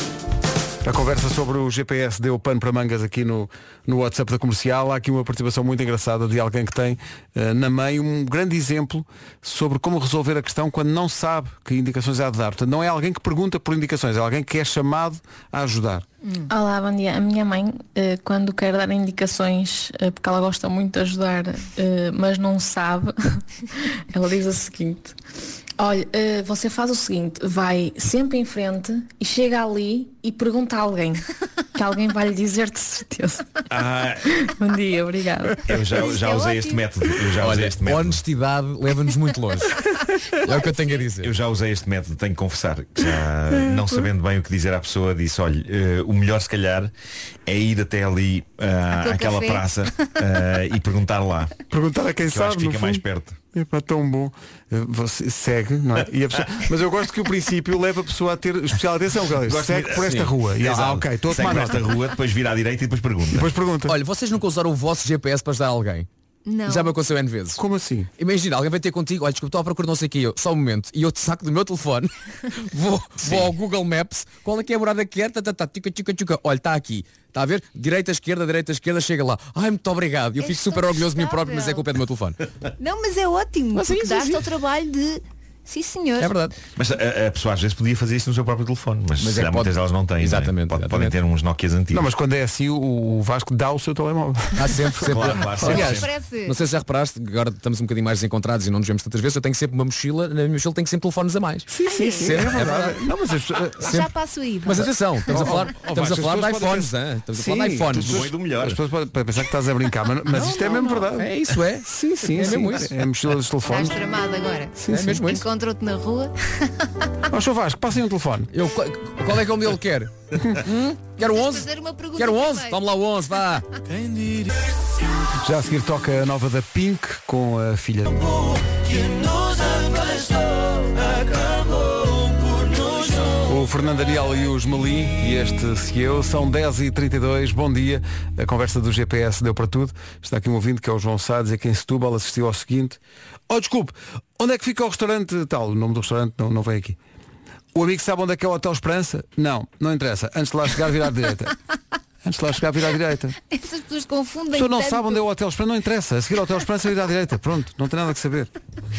A conversa sobre o GPS deu pano para mangas aqui no, no WhatsApp da comercial. Há aqui uma participação muito engraçada de alguém que tem eh, na mãe um grande exemplo sobre como resolver a questão quando não sabe que indicações há de dar. Portanto, não é alguém que pergunta por indicações, é alguém que é chamado a ajudar. Olá, bom dia. A minha mãe, eh, quando quer dar indicações, eh, porque ela gosta muito de ajudar, eh, mas não sabe, ela diz o seguinte: Olha, eh, você faz o seguinte, vai sempre em frente e chega ali e pergunta a alguém, que alguém vai lhe dizer de certeza. Ah, Bom dia, obrigada. eu já, já usei este método. Eu já usei Olha, este método. honestidade leva-nos muito longe. É o que eu tenho a dizer. Eu já usei este método, tenho que confessar. que Já não sabendo bem o que dizer à pessoa, disse, olha, eh, o melhor se calhar é ir até ali ah, Aquele àquela café. praça ah, e perguntar lá. Perguntar a quem que eu sabe. acho que no fica mais fundo. perto. É pá, tão bom. Eh, Você segue, não é? E a pessoa- Mas eu gosto que o princípio leva a pessoa a ter especial atenção. Que ela diz, Gosto segue muito- por esta Sim, rua. E ela, exato. ah, ok, estou a Segue tomar por nota. esta rua, depois vira à direita e depois pergunta. Depois pergunta. Olha, vocês nunca usaram o vosso GPS para ajudar alguém? Não. Já me aconteceu N vezes. Como assim? Imagina, alguém vai ter contigo, olha, desculpa, estou à procura não sei o que eu, só um momento, e eu te saco do meu telefone, vou, vou ao Google Maps, qual é que é a morada que é, tá, tá, tá, tica, tica, tica, olha, está aqui, está a ver? Direita, esquerda, direita, esquerda, chega lá. Ai, muito obrigado. E é Eu fico super orgulhoso de mim próprio, mas é culpa do meu telefone. Não, mas é ótimo, Mas sim, porque sim, dás-te sim. ao trabalho de Sim, senhor. É verdade. Mas a, a pessoa às vezes podia fazer isso no seu próprio telefone, mas, Mas mas é que pode- muitas delas não têm. não é? Exatamente, Pode- Podem exatamente. ter uns Nokias antigos. Não, mas quando é assim, o o Vasco dá o seu telemóvel. Ah, Há sempre, sempre. Claro, claro, sempre, Aliás, sempre. Parece. não sei se já reparaste, agora estamos um bocadinho mais desencontrados e não nos vemos tantas vezes, eu tenho sempre uma mochila, na minha mochila tenho sempre telefones a mais. Sim, sim, sim, Sempre, é verdade. Não, mas as pessoas- ah, Já passo aí. Mas atenção, estamos a Oh, falar, oh, oh, estamos a Vasco, falar as de pessoas podem iPhones, pensar- hein? estamos a Sim, falar de iPhones. as pessoas- As pessoas podem podem pensar que estás a brincar, mas, mas Não, isto é não, mesmo não. verdade. É isso, é. Sim, sim. É sim. mesmo isso. É mochila dos telefones. Estás tramado agora. Sim, É sim. mesmo isso. Encontram-te na rua. Ó, seu Vasco, passem o telefone. Eu, qual, qual é que é o modelo que quer? Hum? Quero o 11? Fazer uma pergunta Quero o 11? primeiro. Toma lá o 11, vá. Já a seguir toca a nova da Pink com a filha. Que nos afastou, acabou por nos juntar. O Fernando Daniel e os Melim e este se eu são 10h32, bom dia. A conversa do GPS deu para tudo. Está aqui um ouvinte que é o João Sades, é quem em Setúbal assistiu ao seguinte. Oh, desculpe, onde é que fica o restaurante tal? O nome do restaurante não, não vem aqui. O amigo sabe onde é que é o Hotel Esperança? Não, não interessa. Antes de lá chegar, virar à direita. Antes de lá chegar, virar à direita. Essas pessoas A confundem. pessoa não tanto. sabe onde é o Hotel Esperança, não interessa. A seguir ao Hotel Esperança, virar à direita. Pronto, não tem nada que saber.